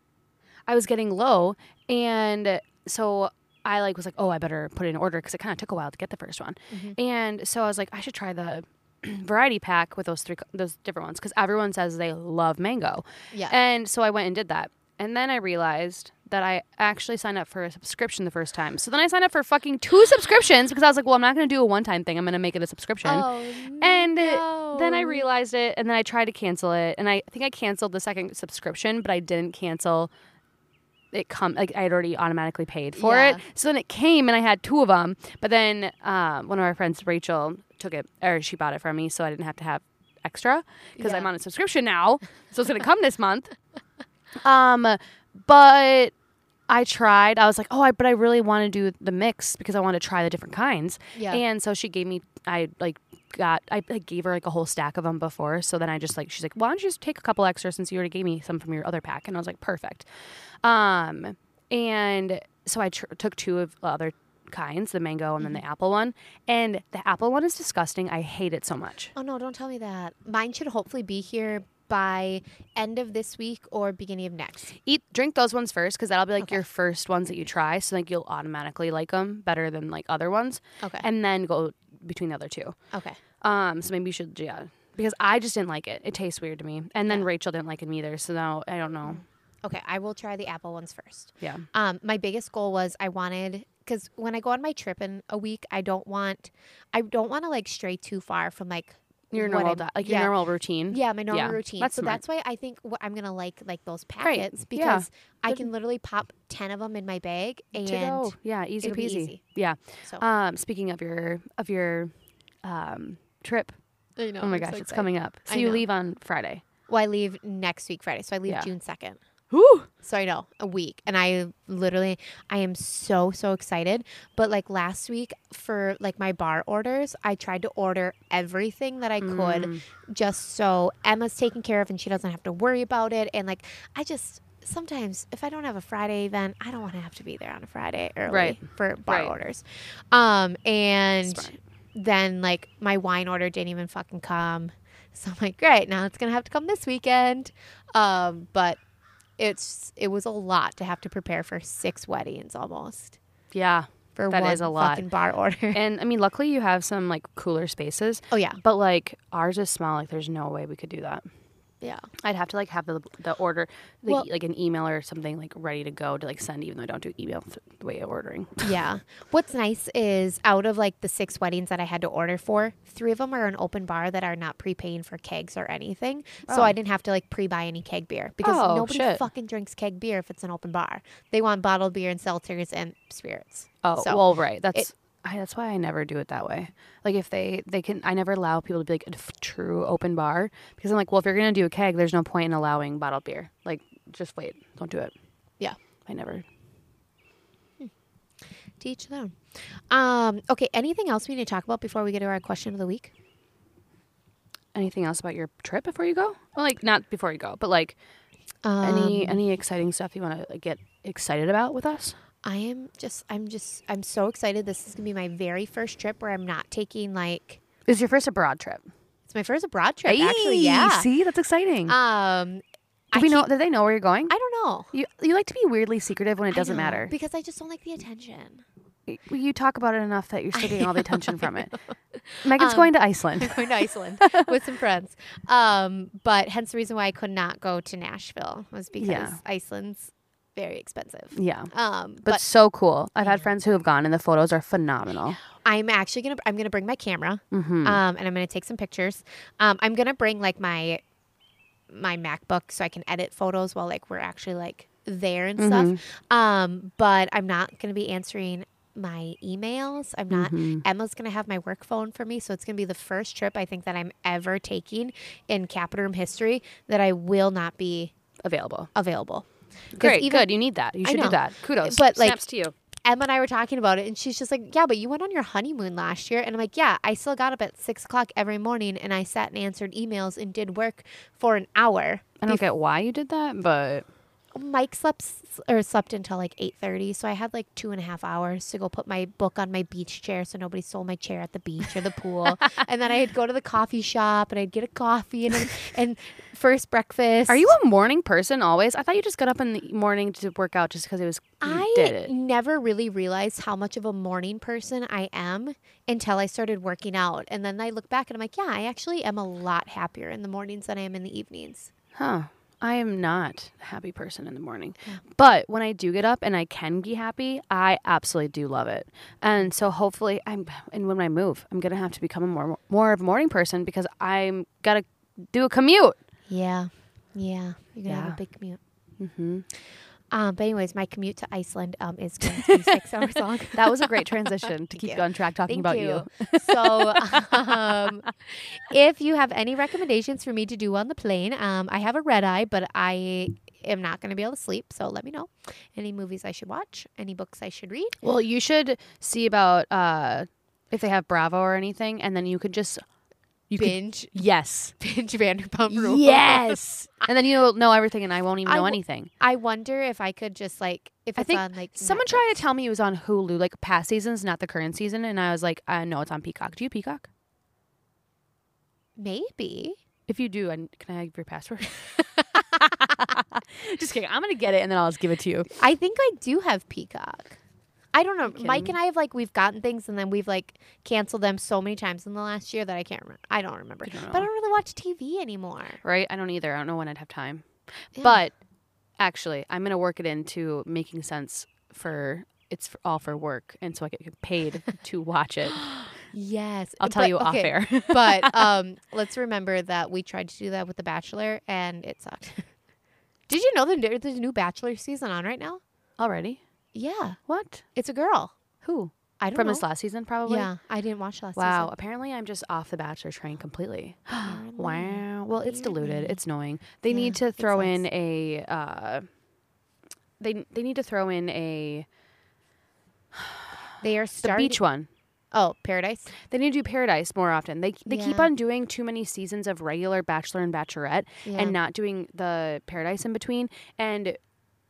I was getting low, and so I like was like, oh, I better put it in order because it kind of took a while to get the first one. Mm-hmm. And so I was like, I should try the variety pack with those three, those different ones because everyone says they love mango. Yeah. And so I went and did that. And then I realized that I actually signed up for a subscription the first time. So then I signed up for fucking two subscriptions because I was like, well, I'm not going to do a one time thing. I'm going to make it a subscription. and uh, then I Oh, no. realized it. And then I tried to cancel it. And I think I canceled the second subscription, but I didn't cancel it come like I had already automatically paid for it. Yeah. So then it came and I had two of uh, them. But then um, one of our friends, Rachel, took it or she bought it from me, so I didn't have to have extra because Yeah. I'm on a subscription now, so it's gonna come this month. Um, but I tried. I was like, oh, I but I really want to do the mix because I want to try the different kinds. Yeah. And so she gave me. I like got. I like, gave her like a whole stack of them before. So then I just like she's like, why don't you just take a couple extra since you already gave me some from your other pack? And I was like, perfect. Um, and so I tr- took two of the other kinds, the mango and then the apple one. And the apple one is disgusting. I hate it so much. Oh no, don't tell me that. Mine should hopefully be here by end of this week or beginning of next. eat drink those ones first because that'll be like your first ones that you try so like you'll automatically like them better than like other ones Okay. and then go between the other two Okay. um so maybe you should yeah because i just didn't like it it tastes weird to me and then rachel didn't like it either so now i don't Mm. know Okay, I will try the apple ones first. yeah Um, my biggest goal was I wanted because when I go on my trip in a week, I don't want, I don't want to like stray too far from like your what normal I'm- di- like your yeah. normal routine Yeah, my normal Yeah, routine. that's so smart. that's why I think what I'm gonna like like those Great, packets yeah. because I can literally pop ten of them in my bag and to go Uh, yeah easy it'll be peasy easy. yeah So- um speaking of your of your um trip I know, oh my gosh it's coming up so I you know. leave on friday Well, I leave next week Friday, so I leave Yeah. June second. Whew. So I know a week, and I literally I am so so excited. But like last week for like my bar orders, I tried to order everything that I Mm. could, just so Emma's taken care of and she doesn't have to worry about it. And like I just sometimes if I don't have a Friday event, I don't want to have to be there on a Friday early Right. for bar Right. orders. Um and Smart. then like my wine order didn't even fucking come. So I'm like, great, now it's gonna have to come this weekend. Um, but it's it was a lot to have to prepare for six weddings almost yeah for That one is a lot. fucking bar order. And I mean, luckily you have some like cooler spaces. Oh, yeah. But like ours is small. Like there's no way we could do that. yeah, I'd have to like have the the order, the, Well- like an email or something like ready to go to like send. Even though I don't do email th- the way of ordering. yeah. What's nice is out of like the six weddings that I had to order for, three of them are an open bar that are not prepaying for kegs or anything. So I didn't have to like pre-buy any keg beer because Oh, nobody shit. fucking drinks keg beer if it's an open bar. They want bottled beer and seltzers and spirits. Oh So- well, right. That's I, that's why I never do it that way. Like if they they can, I never allow people to be like a f- true open bar because I'm like, well, if you're gonna do a keg, there's no point in allowing bottled beer. Like just wait, don't do it. yeah. I never. To each their own. Um, okay, anything else we need to talk about before we get to our question of the week? Anything else about your trip before you go? Well, like not before you go, but like any any exciting stuff you want to like, get excited about with us? I am just, I'm just, I'm so excited. This is gonna be my very first trip where I'm not taking like, It's your first abroad trip. it's my first abroad trip actually. Yeah. See, that's exciting. Um, I do we know? keep- Do they know where you're going? I don't know. you you like to be weirdly secretive when it I doesn't know, matter. because I just don't like the attention. Y- you talk about it enough that you're still getting all the attention from it. Um, Megan's going to Iceland. going to Iceland with some friends. Um, but hence the reason why I could not go to Nashville was because Yeah. Iceland's very expensive. Yeah. Um, Uh, But, so cool. I've had friends who have gone, and the photos are phenomenal. I'm actually gonna I'm gonna bring my camera, Mm-hmm. um, and I'm gonna take some pictures. Um, I'm gonna bring like my my MacBook so I can edit photos while like we're actually like there and stuff. Mm-hmm. Um, but I'm not gonna be answering my emails. I'm not. Mm-hmm. Emma's gonna have my work phone for me, so it's gonna be the first trip I think that I'm ever taking in Capital Room history that I will not be Available. available. 'Cause Great. even- good. You need that. You I should do know. that. Kudos. But, like- snaps to you. Emma and I were talking about it, and she's just like, "Yeah, but you went on your honeymoon last year." And I'm like, "Yeah, I still got up at six o'clock every morning, and I sat and answered emails and did work for an hour. I don't get why you did that, but Mike slept s- or slept until like eight thirty, so I had like two and a half hours to go put my book on my beach chair, so nobody stole my chair at the beach or the pool. and then I'd go to the coffee shop and I'd get a coffee and and first breakfast. are you a morning person always? I thought you just got up in the morning to work out just because it was. You I did it. never really realized how much of a morning person I am until I started working out. And then I look back and I'm like, yeah, I actually am a lot happier in the mornings than I am in the evenings. Huh. I am not a happy person in the morning. But when I do get up and I can be happy, I absolutely do love it. And so hopefully I'm and when I move, I'm going to have to become a more more of a morning person because I'm got to do a commute. Yeah. Yeah. You're going to have Yeah. Mm-hmm. a big commute. Um, but anyways, my commute to Iceland um, is going to be six hours long. That was a great transition to keep you. you on track talking about you. so, um, if you have any recommendations for me to do on the plane, um, I have a red eye, but I am not going to be able to sleep. So let me know any movies I should watch, any books I should read. Well, you should see about uh, if they have Bravo or anything, and then you could just you could binge, yes, binge Vanderpump Rules. yes, and then you'll know everything, and I won't even I know w- anything. I wonder if I could just like if I it's think on like Someone Netflix. tried to tell me it was on Hulu, like past seasons, not the current season, and I was like, uh, no, it's on Peacock. Do you Peacock? maybe. If you do, and can I have your password? just kidding. I'm gonna get it, and then I'll just give it to you. I think I do have Peacock. I don't know. Mike kidding. and I have like we've gotten things and then we've like canceled them so many times in the last year that I can't remember. I don't remember. I don't But I know. don't really watch TV anymore. Right? I don't either. I don't know when I'd have time. Yeah. But actually, I'm going to work it into making sense for it's for, all for work. And so I get paid to watch it. yes, I'll tell Uh, but- you okay, off air. but um, let's remember that we tried to do that with The Bachelor and it sucked. Did you know that there's a new Bachelor season on right now? Already? Yeah, What? it's a girl. Who? I don't From know. this last season, probably? Yeah, I didn't watch last Wow. season. Apparently, I'm just off the Bachelor train completely. Apparently. wow. Well, it's diluted. Apparently. It's annoying. They Yeah, need to it throw sucks. in a. Uh, they they need to throw in a They are the starting. beach one. Oh, Paradise. They need to do Paradise more often. They they keep Yeah. on doing too many seasons of regular Bachelor and Bachelorette Yeah. and not doing the Paradise in between, and